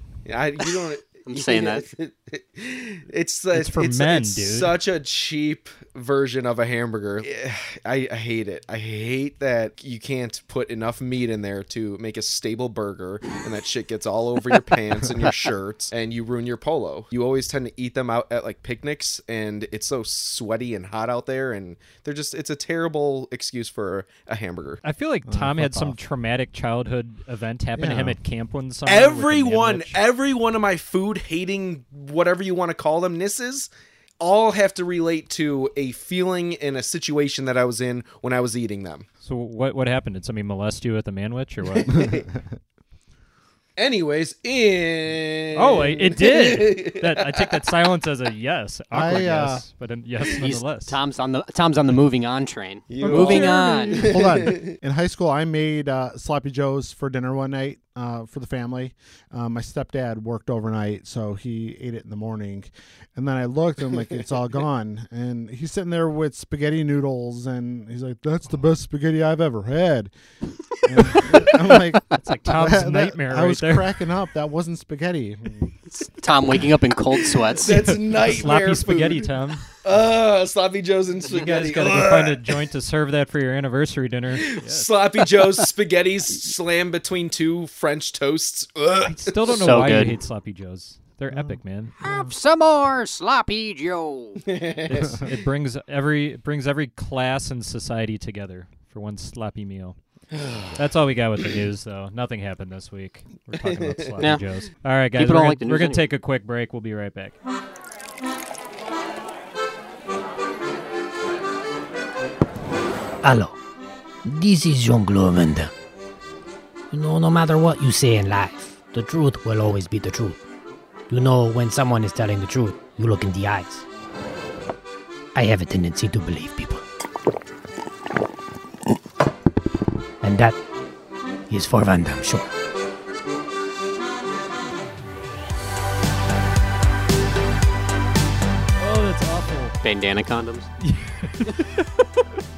I, you don't. I'm saying that. it's the- It's for it's, men, it's dude. Such a cheap version of a hamburger. I, I hate it. I hate that you can't put enough meat in there to make a stable burger, and that shit gets all over your pants and your shirts, and you ruin your polo. You always tend to eat them out at like picnics, and it's so sweaty and hot out there, and they're just it's a terrible excuse for a hamburger. I feel like Tom had some traumatic childhood event happen to him Yeah. at camp one summer. with an everyone, e- sandwich. every one of my food hating whatever you want to call them nisses all have to relate to a feeling and a situation that I was in when I was eating them. so what what happened? Did somebody molest you at the manwich or what? Anyways, in oh, it, it did. That I take that silence as a yes, awkward I, uh, yes, but a yes He's- nonetheless. Tom's on the Tom's on the moving on train. You moving are. on. Hold on. In high school, I made uh, sloppy joes for dinner one night uh, for the family. Um, my stepdad worked overnight, so he ate it in the morning. And then I looked, and I'm like, it's all gone. And he's sitting there with spaghetti noodles, and he's like, that's the best spaghetti I've ever had. And I'm like, that's like Tom's nightmare I right was there. cracking up. That wasn't spaghetti. Tom waking up in cold sweats. That's nightmare Sloppy food. spaghetti, Tom. Ugh, sloppy joes and You guys spaghetti. gotta Ugh. go find a joint to serve that for your anniversary dinner. Yes. sloppy joes spaghetti slam between two French toasts. Ugh. Still don't know So why good. you hate sloppy joes. They're epic, man. Have some more sloppy Joe. It's, it brings every it brings every class in society together for one sloppy meal. That's all we got with the news, though. Nothing happened this week. We're talking about sloppy Yeah. joes. All right, guys, People we're, don't gonna, like the we're news gonna anyway. take a quick break. We'll be right back. Hello, this is John Glovend. You know, no matter what you say in life, the truth will always be the truth. You know, when someone is telling the truth, you look in the eyes. I have a tendency to believe people. And that is for Van Damme, sure. Oh, that's awful. Bandana condoms.